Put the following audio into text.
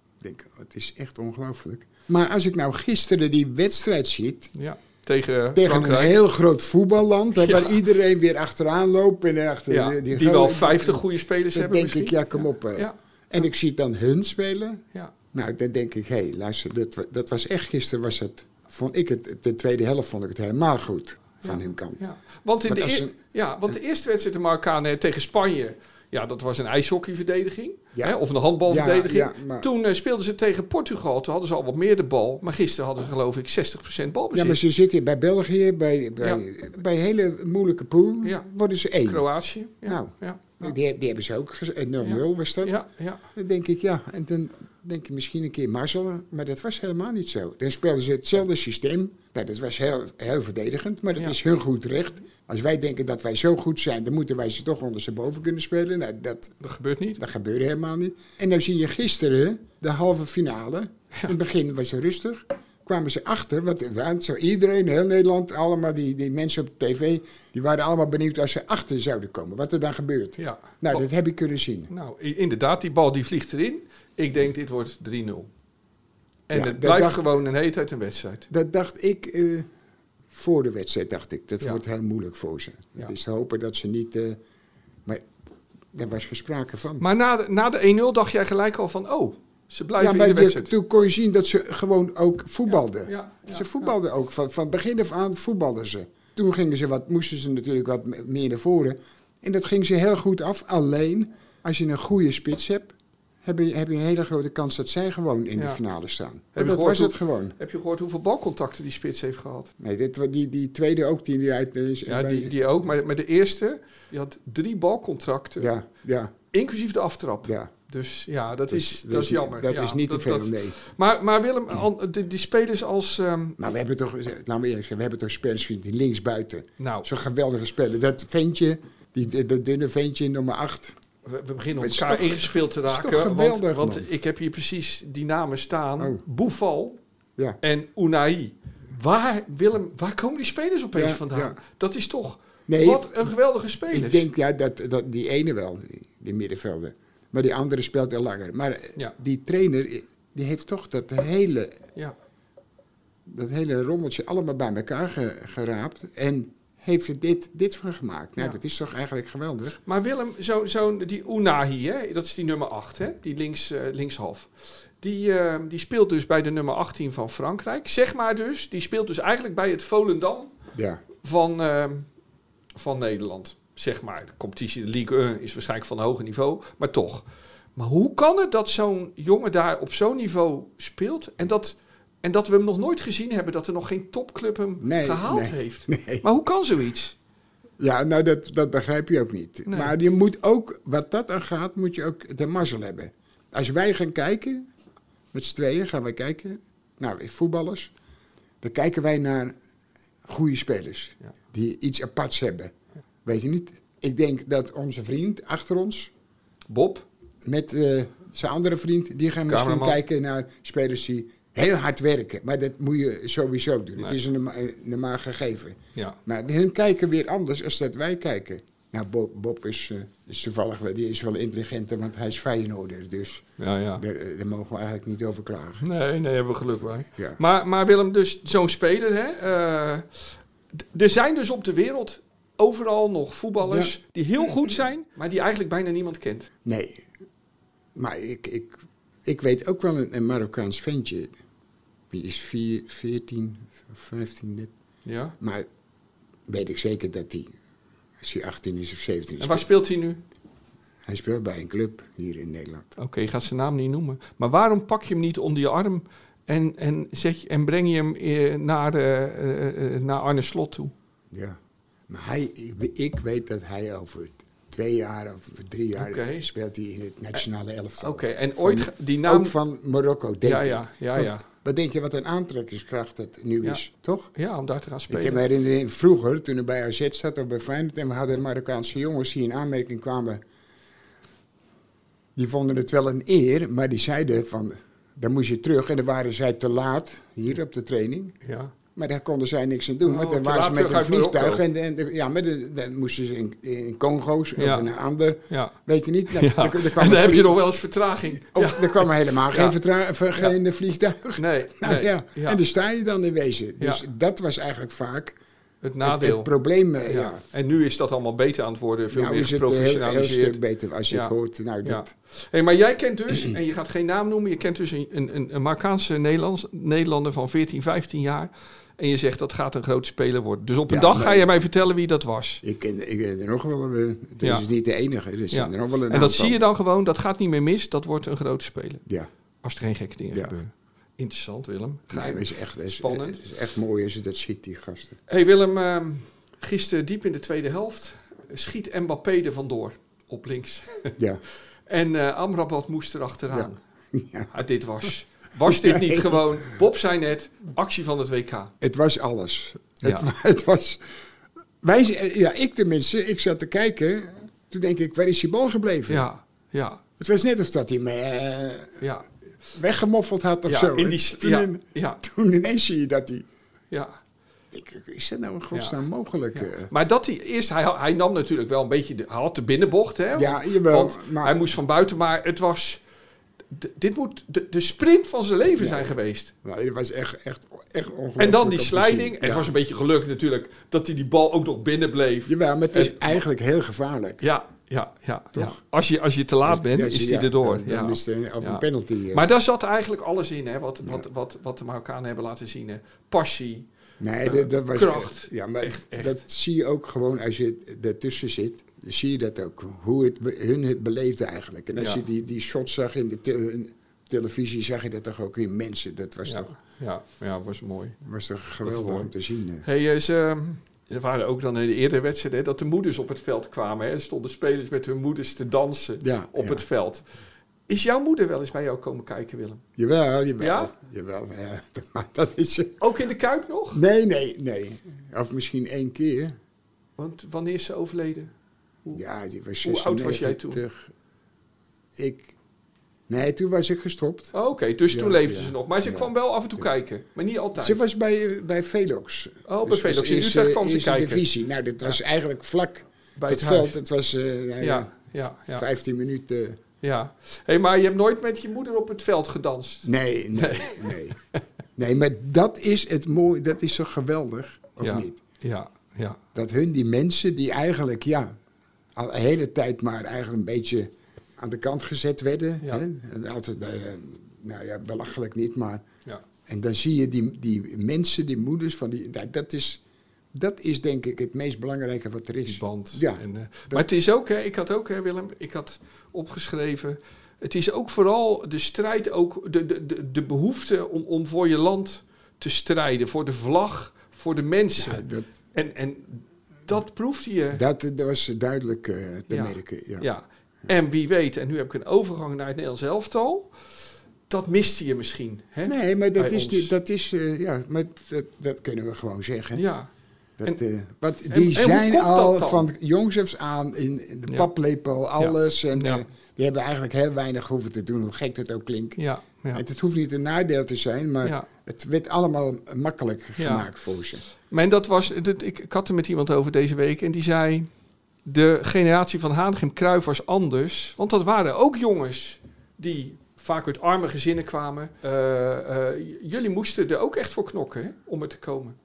denk, oh, het is echt ongelooflijk. Maar als ik nou gisteren die wedstrijd ziet... Ja, tegen, Tegen een Frankrijk. heel groot voetballand, hè, Ja. waar iedereen weer achteraan loopt. En achter Ja, die, die, goal- wel 50 goede spelers Dan hebben denk ik, misschien. ja, kom op. hè. Ja, En ik zie dan hun spelen. ja, Nou, dan denk ik, hé, luister, dat, wa- dat was echt gisteren was het, vond ik het, de tweede helft vond ik het helemaal goed van hun kant. ja. Want, in Maar de, dat is eer- een- ja, want de eerste wedstrijd de Marokkanen tegen Spanje... Ja, dat was een ijshockeyverdediging. Ja. Hè, of een handbalverdediging. Ja, ja, maar- Toen eh, speelden ze tegen Portugal. Toen hadden ze al wat meer de bal. Maar gisteren hadden ze geloof ik 60% Ja, maar balbezit. ze zitten bij België, bij, bij, bij een hele moeilijke pool, Ja. worden ze één. Kroatië. Ja, Nou. ja, Die, die hebben ze ook, gez- eh, 0-0 was dat. ja, ja. Dan denk ik, ja, en dan denk ik misschien een keer mazzel, maar dat was helemaal niet zo. Dan speelden ze hetzelfde systeem, nou, dat was heel, heel verdedigend, maar dat Ja. is heel goed recht. Als wij denken dat wij zo goed zijn, dan moeten wij ze toch ondersteboven kunnen spelen. Nou, dat, Dat gebeurt niet. Dat gebeurde helemaal niet. En dan zie je gisteren de halve finale. In het begin was ze rustig. Kwamen ze achter, want want zo iedereen, heel Nederland, allemaal die, die mensen op de tv, die waren allemaal benieuwd als ze achter zouden komen, wat er dan gebeurt. Ja. Nou, dat heb ik kunnen zien. Nou, i- inderdaad, die bal die vliegt erin. Ik denk, dit wordt 3-0. En Ja, het dat blijft dacht- gewoon een heet uit een wedstrijd. Dat dacht ik eh, voor de wedstrijd, dacht ik. Dat Ja. wordt heel moeilijk voor ze. Ja. Dus hopen dat ze niet... eh, maar daar was geen sprake van. Maar na de, na de 1-0 dacht jij gelijk al van, oh, ze ja, blijven maar in de je- wedstrijd. toen kon je zien dat ze gewoon ook voetbalden. Ja, ja, ze voetbalden ook. Van, van begin af aan voetbalden ze. Toen gingen ze wat, moesten ze natuurlijk wat me- meer naar voren. En dat ging ze heel goed af. Alleen, als je een goede spits hebt, heb je, heb je een hele grote kans dat zij gewoon in Ja. de finale staan. je Maar dat gehoord was hoe- het gewoon. Heb je gehoord hoeveel balcontacten die spits heeft gehad? Nee, dit, wa- die, die tweede ook, die, die uit... eh, Ja, bij- die, die ook. Maar, maar de eerste, die had drie balcontracten, ja, ja, inclusief de aftrap. ja. Dus ja, dat, Dus is, dat is jammer. Dat Ja, is niet dat- te veel, dat- nee. Maar, maar Willem, an- die, die spelers als... ehm, Maar we hebben toch, laten we eerlijk zijn, we hebben toch spelers die linksbuiten. nou, Zo'n geweldige speler. Dat ventje, die, die- dat dunne ventje, nummer 8. we, we beginnen Het is elkaar toch- ingespeeld te het is raken. toch geweldig, want man. want ik heb hier precies die namen staan. Oh. Boeval Ja. en Unai. Waar, Willem, waar komen die spelers opeens Ja, vandaan? ja. Dat is toch... Nee, wat een geweldige spelers. ik denk ja, dat, dat die ene wel, die, die middenvelder. Maar die andere speelt al langer. Maar eh, Ja. die trainer, eh, die heeft toch dat hele, Ja, dat hele rommeltje allemaal bij elkaar ge- geraapt. En heeft er dit, dit van gemaakt. Nou, Ja. dat is toch eigenlijk geweldig. Maar Willem, zo, zo, die Unahi, hè, dat is die nummer 8, hè, die links, eh, linkshalf. Die, eh, die speelt dus bij de nummer 18 van Frankrijk. Zeg maar dus, die speelt dus eigenlijk bij het Volendam Ja, van, eh, van Nederland. Zeg maar, de competitie, de League 1 is waarschijnlijk van hoger niveau, maar toch. Maar hoe kan het dat zo'n jongen daar op zo'n niveau speelt en dat, en dat we hem nog nooit gezien hebben dat er nog geen topclub hem Nee, gehaald nee, heeft? nee. Maar hoe kan zoiets? ja nou dat, dat begrijp je ook niet. Nee. Maar je moet ook, wat dat aan gaat, moet je ook de mazzel hebben. Als wij gaan kijken, met z'n tweeën gaan wij kijken, nou, voetballers. Dan kijken wij naar goede spelers. Ja. Die iets aparts hebben. Weet je niet? Ik denk dat onze vriend achter ons, Bob, met eh, zijn andere vriend, die gaan misschien Cameraman. kijken naar spelers die heel hard werken. Maar dat moet je sowieso doen. Het Nee. is een norma- een normaal gegeven. ja. Maar Nou, hun kijken weer anders als dat wij kijken. Nou, Bob, Bob is, eh, is toevallig wel, die is wel intelligenter, want hij is Feyenoorder. Dus Ja, ja. daar, eh, daar mogen we eigenlijk niet over klagen. Nee, nee, hebben we geluk bij. Ja. Maar, maar Willem, dus zo'n speler, hè? eh, d- er zijn dus op de wereld overal nog voetballers die heel goed zijn, maar die eigenlijk bijna niemand kent. Nee. Maar ik, ik, ik weet ook wel een, een Marokkaans ventje. Die is vier, 14 of 15 net. Ja. Maar weet ik zeker dat die, als hij 18 is of 17 is, En waar speelt hij nu? hij speelt bij een club hier in Nederland. Oké, je gaat zijn naam niet noemen. Maar waarom pak je hem niet onder je arm en, en, zet je, en breng je hem eh, naar, eh, eh, eh, naar Arne Slot toe? Ja. Maar hij, ik, we- ik weet dat hij over twee jaar of drie jaar Oké. speelt hij in het nationale elftal. Oké, en ooit ga- die naam... Ook van Marokko, denk ja, ik. ja, ja, Want ja. Wat denk je wat een aantrekkingskracht dat nu Ja. is, toch? Ja, om daar te gaan Ik heb spelen. me herinnering vroeger, toen ik bij AZ zat of bij Feyenoord... en we hadden Marokkaanse jongens die in aanmerking kwamen... die vonden het wel een eer, maar die zeiden van... dan moest je terug en dan waren zij te laat hier op de training... Ja. Maar daar konden zij niks aan doen, Oh, want dan te waren ze laat met terug een uit Marokko. vliegtuig en, en- ja, met een- dan moesten ze in, in Congo's Ja. of in een ander, Ja. weet je niet. Nou, Ja. dan- dan en kwam dan het heb je vlieg- nog wel eens vertraging. Of er kwam helemaal geen, Ja. vertra- ver- Ja. geen eh, vliegtuig. Nee, Nou, nee. ja. Ja. En daar sta je dan in wezen. Dus Ja. dat was eigenlijk vaak het- het het, nadeel. probleem. eh, ja. ja. En nu is dat allemaal beter aan het worden, veel Nou meer is het een heel, heel geprofessionaliseerd. stuk beter als je Ja. het hoort. Nou, Ja. dat, Hey, maar jij kent dus, en je gaat geen naam noemen, je kent dus een, een, een- een Marokkaanse Nederlands, Nederlander van 14, 15 jaar. En je zegt dat gaat een groot speler worden. Dus op een Ja, dag maar- ga je mij vertellen wie dat was. ik, ken, ik ken er nog wel. eh, Dus Ja. is niet de enige. Er zijn er nog wel een En dat aantal. zie je dan gewoon, dat gaat niet meer mis, dat wordt een groot speler. Ja. Als er geen gekke dingen Ja. gebeuren. Interessant, Willem. Nee, maar het is echt, het is, Spannend. het is echt mooi als je dat ziet, die gasten. Hey Willem, ehm, gisteren diep in de tweede helft schiet Mbappé er vandoor op links. Ja. En eh Amrabat moest erachteraan. ja. Ah, dit was. Was dit niet gewoon? Bob zei net, actie van het WK. Het was alles. Ja. Het, wa- het was. Wij, z- eh, ja, ik tenminste, ik zat te kijken. Toen denk ik, waar is die bal gebleven? Ja, ja, Het was net of dat hij me eh, ja. weggemoffeld had of ja, zo. in die s- toen, ja, in- ja, toen ineens zie je dat hij. ja, Ik, is dat nou in godsnaam mogelijk? eh? ja. Maar dat hij eerst, hij, hij nam natuurlijk wel een beetje, de, hij had de binnenbocht, hè? Ja, jawel, want maar- hij moest van buiten, maar het was, d- dit moet de, de sprint van zijn leven zijn geweest. Nou, dat was echt, echt, echt ongelooflijk. En dan die om te slijding. zien. En het Ja. was een beetje geluk natuurlijk dat hij die bal ook nog binnen bleef. Jawel, maar het is En- eigenlijk heel gevaarlijk. Ja, ja, ja. ja. Toch? Als, je, als je te laat bent, Ja, is zie- hij ja, erdoor. Dan, dan ja. is het een, of Ja. een penalty. eh. Maar daar zat eigenlijk alles in, hè, wat, wat, wat, wat de Marokkanen hebben laten zien. Hè. Passie. nee, eh, dat, dat was kracht. echt- Ja, maar Echt, echt. dat zie je ook gewoon als je ertussen zit. Zie je dat ook. Hoe het, be- hun het beleefde eigenlijk. En als Ja. je die, die shots zag in de te- in televisie, zag je dat toch ook in mensen. Dat was, Ja, toch, ja, ja, was mooi. was toch geweldig mooi. om te zien. eh. Hey, eh, ze, ehm, er waren ook dan in de eerdere wedstrijden hè, dat de moeders op het veld kwamen. Hè. Er stonden spelers met hun moeders te dansen Ja, op ja. het veld. Is jouw moeder wel eens bij jou komen kijken, Willem? Jawel, jawel. Ja? Jawel, ja. Maar dat is... eh, Ook in de Kuip nog? Nee, nee, nee. Of misschien één keer. Want wanneer is ze overleden? Ja, die was Hoe oud was jij toen? 96. Ik... Nee, toen was ik gestopt. Oh, Oké, dus Ja, toen leefde ja, ze nog. Maar ze ja. kwam wel af en toe kijken, maar niet altijd. Ze was bij, eh, bij Velox. Dus Oh, bij was Velox. In eerste- Utrecht kwam ze eerste kijken. divisie. Nou, dat was eigenlijk vlak bij het het huis. veld. Het was eh, nou ja, Ja, ja, ja. 15 minuten. Ja. Hey, maar je hebt nooit met je moeder op het veld gedanst. Nee, nee, nee. Nee, maar dat is het mooie. Dat is toch geweldig, of ja. niet? Ja, ja. Dat hun, die mensen die eigenlijk, ja, al de hele tijd maar eigenlijk een beetje aan de kant gezet werden. Ja. Hè? En altijd, eh, nou ja, belachelijk niet, maar... ja. En dan zie je die, die mensen, die moeders van die... nou, dat, is, dat is denk ik het meest belangrijke wat er Die is. band. Dus, Ja. En, eh, maar het is ook, hè, ik had ook, hè, Willem, ik had opgeschreven. Het is ook vooral de strijd, ook de, de, de, de behoefte om, om voor je land te strijden. Voor de vlag, voor de mensen. Ja, dat, en, en dat proefde je. dat, dat was duidelijk eh, te Ja. merken. Ja. ja. En wie weet, en nu heb ik een overgang naar het Nederlands elftal. Dat miste je misschien. Hè? Nee, maar dat Bij is, ons. die- dat is eh, ja, maar dat, dat kunnen we gewoon zeggen. Ja. Dat, eh want die en hoe zijn komt dat al dan? van jongs af aan in, in de Ja. paplepel, alles. En Ja. eh, die hebben eigenlijk heel weinig hoeven te doen, hoe gek dat ook klinkt. Ja, ja. Het, het hoeft niet een nadeel te zijn, maar Ja. het werd allemaal makkelijk Ja. gemaakt voor ze. Maar en dat was, dat, ik, ik had er met iemand over deze week en die zei... de generatie van Haanegem Kruijf was anders. Want dat waren ook jongens die vaak uit arme gezinnen kwamen. Eh, eh, j- jullie moesten er ook echt voor knokken hè, om er te komen.